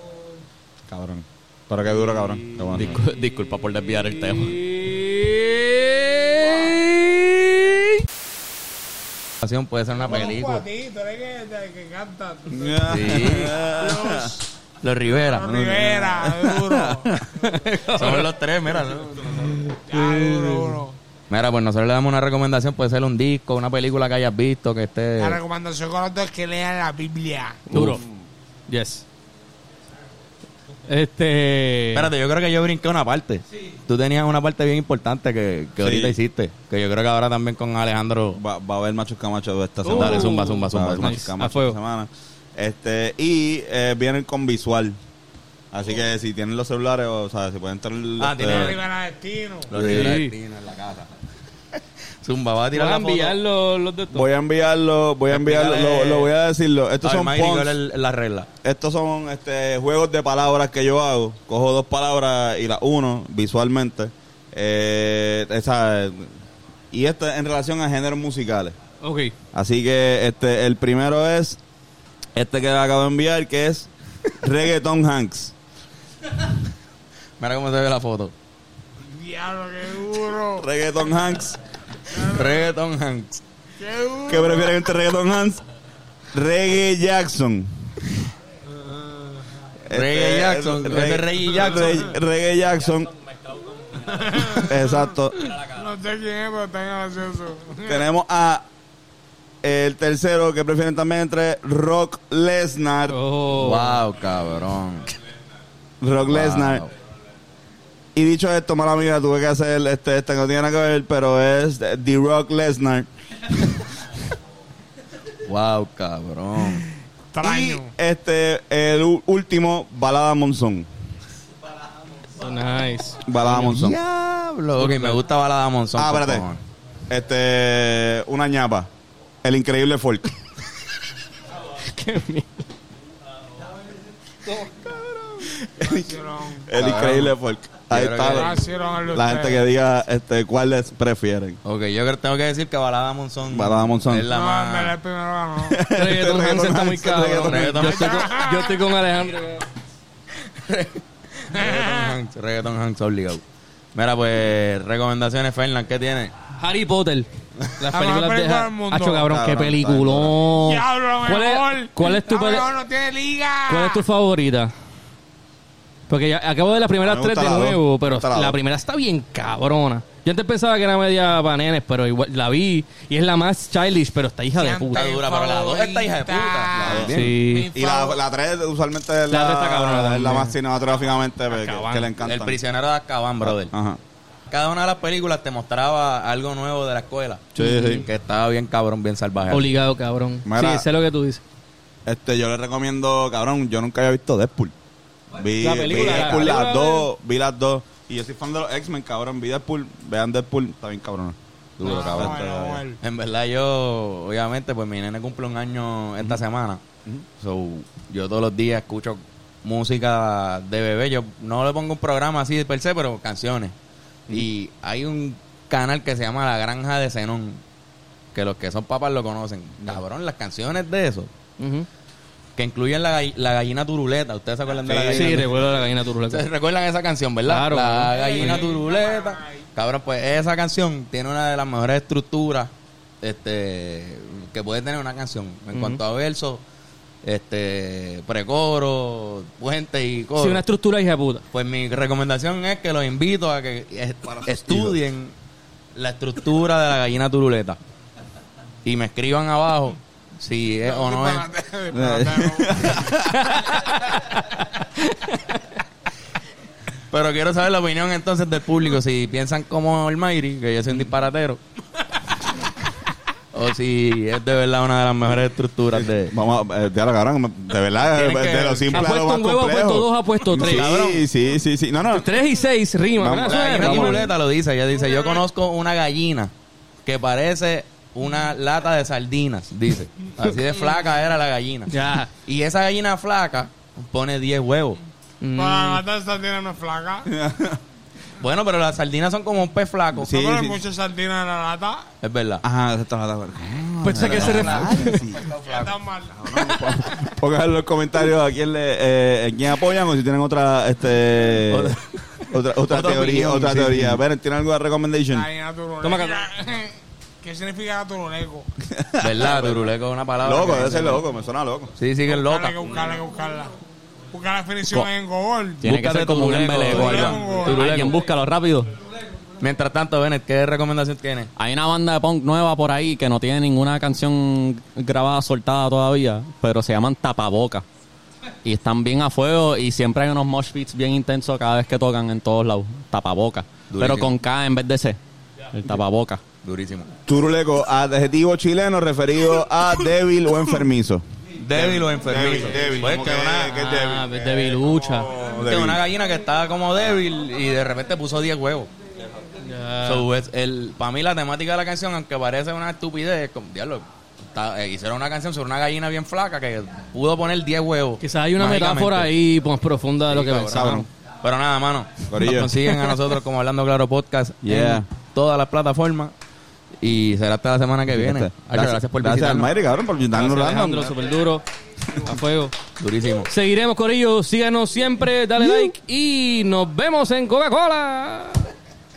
Cabrón. Pero qué duro, cabrón. Qué bueno. Discul- disculpa por desviar el tema. Puede ser una película. ti, tú eres que, que canta. Sí. Los Rivera. Rivera, duro. Somos los tres, mira. ¿no? Ya, duro, duro. Mira, pues nosotros le damos una recomendación. Puede ser un disco, una película que hayas visto, que esté... La recomendación con otro es que lean la Biblia. Duro. Yes. Este... Espérate, yo creo que yo brinqué una parte. Tú tenías una parte bien importante que, que ahorita Sí. hiciste. Que yo creo que ahora también con Alejandro... Va, va a haber machos camachos esta Uh. semana. Dale, zumba, zumba, Va a zumba. haber zumba. machos Nice. camachos A fuego. esta semana. Este, y eh, vienen con visual. Así que si tienen los celulares, o sea, si pueden tener... Ah, este, tienen- Rivera Destino. Los Sí. Rivera Destino en la casa. Zumba, va a tirar Voy a la foto. enviar los, los de estos. Voy a enviarlo, voy a enviarlo, Explícale- lo, lo voy a decirlo. Estos A ver, son Mayri, puns, ¿cuál es la regla? estos son este, juegos de palabras que yo hago. Cojo dos palabras y las uno visualmente. Eh, esa- y esta en relación a géneros musicales. Ok. Así que este, el primero es este que acabo de enviar, que es Reggaeton Hanks. Mira cómo se ve la foto. Diablo, qué duro. Reggaeton Hanks. Reggaeton Hanks. Qué duro. ¿Qué prefieren entre Reggaeton Hanks? Reggae Jackson. Este, Reggae Jackson, Reggae- este es Reggie Jackson. Re- Reggae Jackson. Exacto. No sé quién es, pero está gracioso. Tenemos a el tercero que prefieren también entre Rock Lesnar. Oh. Wow, cabrón. Rock Lesnar. Y dicho esto, mala amiga, tuve que hacer este, este que no tiene nada que ver, pero es The Rock Lesnar. Wow, cabrón. Y Extraño. este, el u- último, Balada Monzón. Nice. Balada Monzón. Diablo. Ok, me gusta Balada Monzón. Ah, por espérate. favor. Este, una ñapa. El increíble Folk. Vacilón. El Ah, increíble Folk. Ahí Yo creo que- está. Vacilón el de La gente que ustedes. diga este, cuáles prefieren. Ok, yo creo- tengo que decir que Balada Monzón. Balada Monzón. Es la No, en verdad más. el primero ganó. Este Reggaeton Hanks Este está muy Este cabrón. reggaeton- Yo estoy, con, yo estoy con Alejandro. Reggaeton Hanks, Reggaeton Hanks obligado. Mira, pues, recomendaciones, Fernan, ¿qué tiene? Harry Potter. Las La películas mejor de película del mundo. Hacho, cabrón, qué Cabrón, cabrón. peliculón. Diablo, ¿Cuál es- mejor. cuál es tu La pele- mejor no tiene liga. ¿Cuál es tu favorita? Porque ya acabo de las primeras Me gusta tres de la dos. nuevo, Me pero gusta la la dos. primera está bien cabrona. Yo antes pensaba que era media para nenes, pero igual la vi y es la más childish, pero está hija de puta. Está dura, pero la dos está hija de puta. La dos. Sí. Y la, la 3 usualmente es La la, tres está cabrona es la más también. cinematográficamente que- que, Acaban. le encanta. El prisionero de Azkaban, brother. Ajá. Cada una de las películas te mostraba algo nuevo de la escuela. Sí, sí. Que estaba bien cabrón, bien salvaje. Obligado, cabrón. Mira. Sí, sé lo que tú dices. Este, yo le recomiendo, cabrón, yo nunca había visto Deadpool. Vi, La película, vi la Deadpool película. las dos, vi las dos. Y yo soy fan de los X-Men, cabrón. Vi Deadpool, vean Deadpool, está bien cabrón. Ah, Duro, cabrón. Vamos a ver, vamos a ver. En verdad yo, obviamente, pues mi nene cumple un año esta semana. So, yo todos los días escucho música de bebé. Yo no le pongo un programa así de per se, pero canciones. Y hay un canal que se llama La Granja de Zenón, que los que son papas lo conocen. Cabrón, las canciones de eso, que incluyen la, gall- la gallina turuleta. ¿Ustedes se acuerdan de la Sí, gallina turuleta? recuerdo la gallina turuleta. ¿Ustedes recuerdan esa canción, verdad? Claro. La gallina turuleta. Cabrón, pues esa canción tiene una de las mejores estructuras este, que puede tener una canción. En cuanto a versos, este, precoro, puente y coro. Sí, una estructura hija de puta. Pues mi recomendación es que los invito a que es- estudien la estructura de la gallina turuleta. Y me escriban abajo si es o no es. Disparate, disparate, Pero quiero saber la opinión entonces del público. Si piensan como el Mayri, que yo soy un disparatero. o si es de verdad una de las mejores estructuras de... Vamos a, eh, diablo, cabrón, de verdad, eh, Tienen de que- lo simple Ha a lo puesto más un huevo, ha complejo. puesto dos, ha puesto tres. Cabrón. Este Sí, sí, sí, sí. No, no. 3 y 6 rima. Vamos, ¿verdad? La Eso es gallina rima. Turuleta lo dice. Ella dice, yo conozco una gallina que parece una lata de sardinas, dice. Así de flaca era la gallina. Ya. Y esa gallina flaca pone 10 huevos. Mm. Para matar sardinas no es flaca. Bueno, pero las sardinas son como un pez flaco. Sí, no ponen sí. muchas sardinas en la lata. Es verdad. Ajá, eso está Ah, mal. Pues sé que se refiere. Ya está mal. Pongan en los comentarios a quién le eh, a quién apoyan o si tienen otra este Otra- otra otra Otra teoría, opinión, otra sí, teoría. sí. Ver, ¿tienen algo de recommendation? Gallina turuleta. Toma acá. ¿Qué significa turuleco? ¿Verdad? Turuleco es una palabra. Loco, que- debe ser loco, me suena loco. Sí, sí que es Buscarla, loca. hay que buscarla, hay que buscarla. Buscar la definición Co- en Google. Tiene que Búscate ser como un Turuleco, embeleco. o Turuleco. algo. Turuleco. Alguien búscalo rápido. Mientras tanto, Bennett, ¿qué recomendación tienes? Hay una banda de punk nueva por ahí que no tiene ninguna canción grabada, soltada todavía, pero se llaman Tapaboca. Y están bien a fuego y siempre hay unos mosh pits bien intensos cada vez que tocan en todos lados. Tapaboca. Durísimo. Pero con K en vez de C. El tapaboca. Durísimo. Turuleco, adjetivo chileno referido a débil o enfermizo. Débil o enfermizo. Pues que una, que Ah, de eh, bilucha. que una gallina que estaba como débil y de repente puso 10 huevos. So, es el, para mí la temática de la canción, aunque parece una estupidez, es como, diablo, está- eh, hicieron una canción sobre una gallina bien flaca que pudo poner 10 huevos. Quizás hay una mágicamente. metáfora ahí pues, más profunda de lo que Cabrón. pensábamos. Pero nada, mano. Corillo. Nos consiguen a nosotros como Hablando Claro Podcast Yeah. en todas las plataformas. Y será hasta la semana que viene. Hacho, Gracias, por Este, Gracias al visitarnos. Mayri, cabrón, por visitarnos Gracias, random. Alejandro, súper duro. A fuego. Durísimo. Seguiremos, Corillo. Síganos siempre, dale like y nos vemos en Coca-Cola.